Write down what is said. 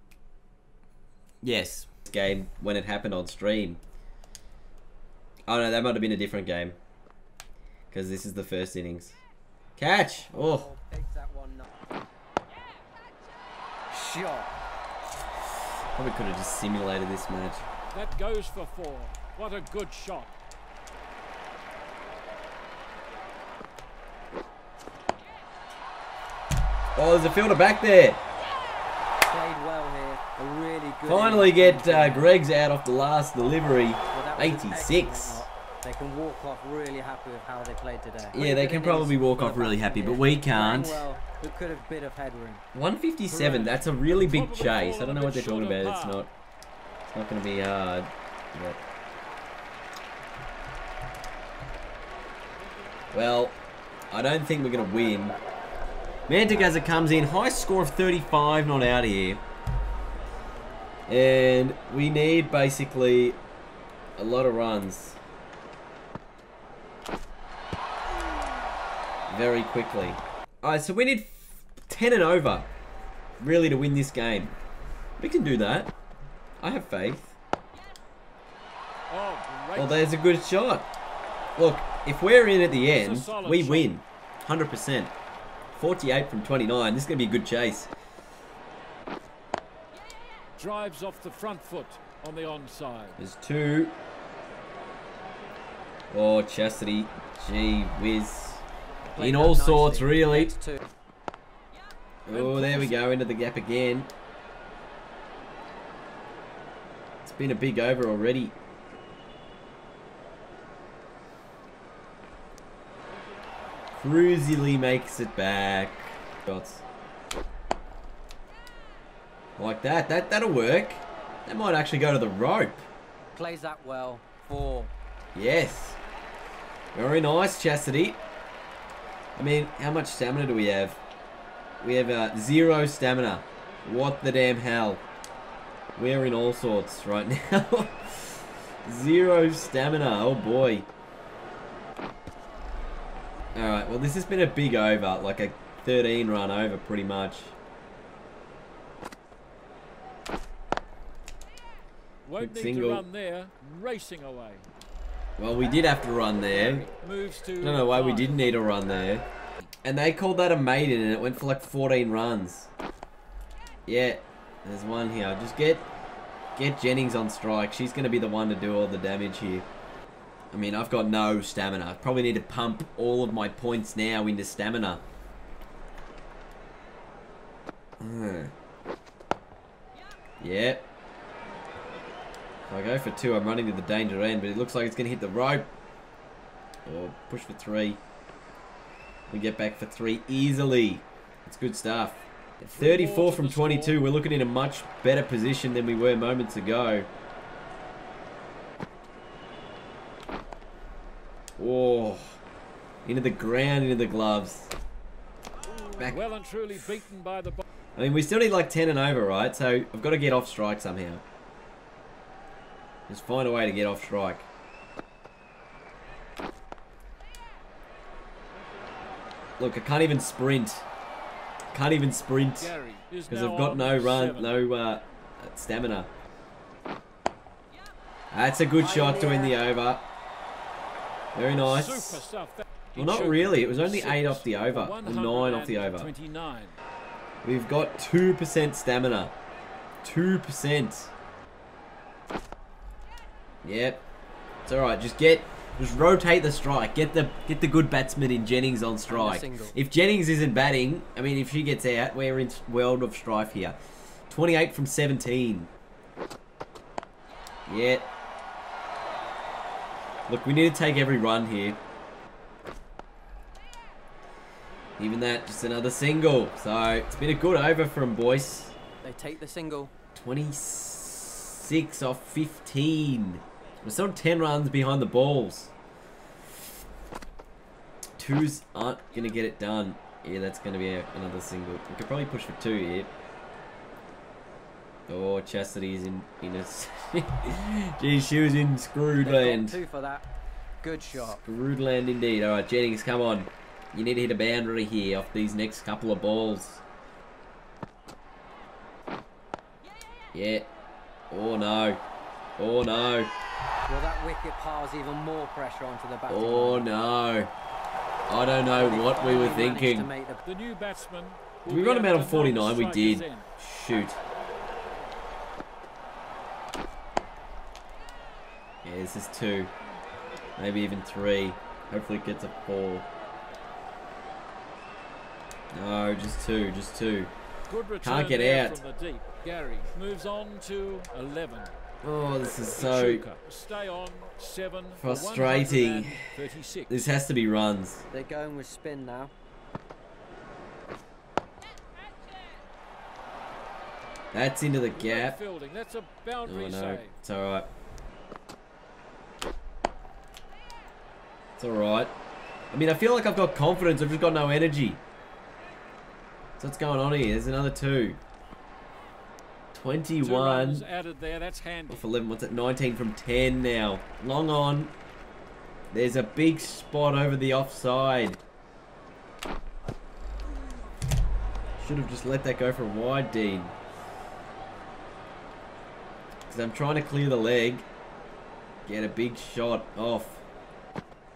yes, game when it happened on stream. Oh no, that might have been a different game. Because this is the first innings. Catch! Oh. Probably could have just simulated this match. That goes for four. What a good shot. Oh, there's a fielder back there. Played well here. A really good. Finally get uh, Greg's out off the last delivery. Well, that was an 86. They can walk off really happy with how they played today. Yeah, they can probably walk off really happy, but we can't. Well, we could have bit of headroom. 157, that's a really big chase. I don't know what they're talking about. It's not it's not going to be uh, hard. But... Well, I don't think we're going to win. Mantegazza comes in. High score of 35, not out here. And we need basically a lot of runs. Very quickly. Alright, so we need 10 and over, really, to win this game. We can do that. I have faith. Oh, great. Well, there's a good shot. Look, if we're in at the end, we shot. win. 100%. 48 from 29. This is going to be a good chase. Drives off the front foot on the onside. There's two. Oh, Chastity. Gee whiz. Played In that all sorts, really. Gets. Oh, there we go, into the gap again. It's been a big over already. Cruisily makes it back. Shots. Like that. That that'll work. That might actually go to the rope. Plays that well. Four. Yes. Very nice, Chastity. I mean, how much stamina do we have? We have uh, zero stamina. What the damn hell? We're in all sorts right now. zero stamina. Oh boy. Alright, well this has been a big over. Like a 13 run over pretty much. Won't Good single. to run there. Racing away. Well, we did have to run there. Moves to. I don't know why we didn't need a run there. And they called that a maiden and it went for like 14 runs. Yeah, there's one here. Just get get Jennings on strike. She's going to be the one to do all the damage here. I mean, I've got no stamina. Probably need to pump all of my points now into stamina. Hmm. Yep. If I go for two, I'm running to the danger end, but it looks like it's going to hit the rope. Or push for three. We get back for three easily. It's good stuff. At 34 from 22, we're looking in a much better position than we were moments ago. Oh, into the ground, into the gloves. Back. Well and truly beaten by the. bo- I mean, we still need like 10 and over, right? So I've got to get off strike somehow. Just find a way to get off strike. Look, I can't even sprint. Can't even sprint because I've got no run, seven. no uh, stamina. That's a good shot to win the over. Very nice. Super stuff. That- Well, not really. It was only eight off the over, or nine off the over. We've got 2% stamina. 2%. Yep. It's alright, just get just rotate the strike. Get the get the good batsman in Jennings on strike. If Jennings isn't batting, I mean if she gets out, we're in world of strife here. 28 from 17. Yeah. Look, we need to take every run here. Even that, just another single. So, it's been a good over from Boyce. They take the single. 26 off 15. We're still 10 runs behind the balls. Twos aren't going to get it done. Yeah, that's going to be a, another single. We could probably push for two here. Oh, Chastity's in in a. Geez, she was in screwed land. two for that. Good shot. Screwed land indeed. All right, Jennings, come on. You need to hit a boundary here off these next couple of balls. Yeah. Oh no. Oh no. Well, that wicket piles even more pressure onto the batting Oh line. no. I don't know They what we were finally managed to thinking. the- The new batsman. will We be got him out on 49, we did. Shoot. Yeah, this is two. Maybe even three. Hopefully it gets a four. No, just two, just two. Good return Can't get out. from the deep. Gary moves on to 11. Oh, this is so... Stay on seven. Frustrating. This has to be runs. They're going with spin now. That's into the gap. Fielding. That's a Oh boundary no, save. it's alright. It's alright. I mean, I feel like I've got confidence, I've just got no energy. So what's going on here? There's another two. Two runs 21 added there. That's handy. off 11. What's it? 19 from 10 now. Long on. There's a big spot over the offside. Should have just let that go for a wide, Dean. Because I'm trying to clear the leg. Get a big shot off.